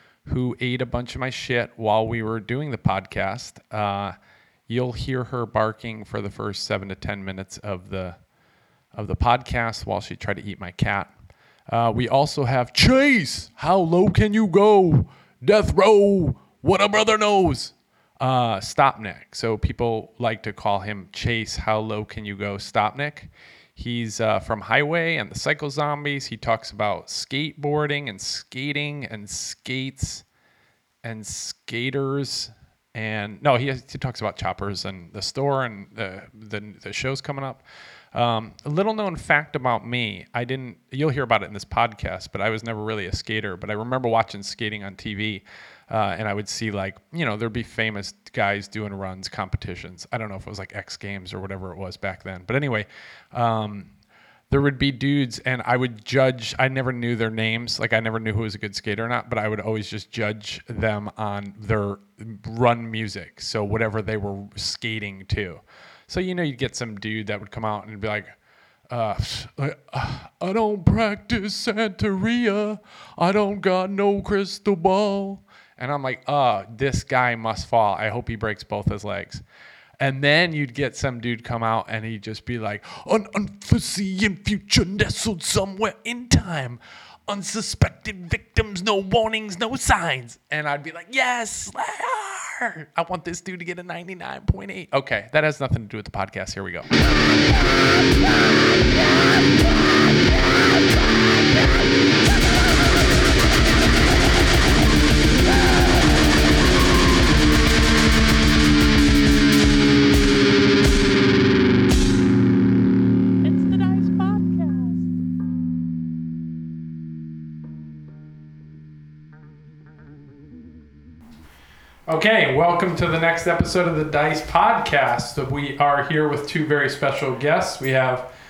who ate a bunch of my shit while we were doing the podcast. Uh, you'll hear her barking for the first seven to 10 minutes of the, of the podcast while she tried to eat my cat. Uh, we also have Chase. How low can you go? Death row. What a brother knows. Uh, Stopnick. So people like to call him Chase. How low can you go, Stopnick? He's uh, from Highway and the Psycho Zombies. He talks about skateboarding and skating and skates and skaters and no he, has, he talks about choppers and the store and the the, the shows coming up um, a little known fact about me i didn't you'll hear about it in this podcast but i was never really a skater but i remember watching skating on tv uh, and i would see like you know there'd be famous guys doing runs competitions i don't know if it was like x games or whatever it was back then but anyway um, there would be dudes and I would judge I never knew their names like I never knew who was a good skater or not but I would always just judge them on their run music so whatever they were skating to so you know you'd get some dude that would come out and be like uh, like, uh, I don't practice Santeria. I don't got no crystal ball. And I'm like, uh, this guy must fall. I hope he breaks both his legs. And then you'd get some dude come out and he'd just be like, an unforeseen future nestled somewhere in time. Unsuspected victims, no warnings, no signs. And I'd be like, yes, Slayer! I want this dude to get a 99.8. Okay, that has nothing to do with the podcast. Here we go. It's the Dice Podcast. Okay, welcome to the next episode of the Dice Podcast. We are here with two very special guests. We have,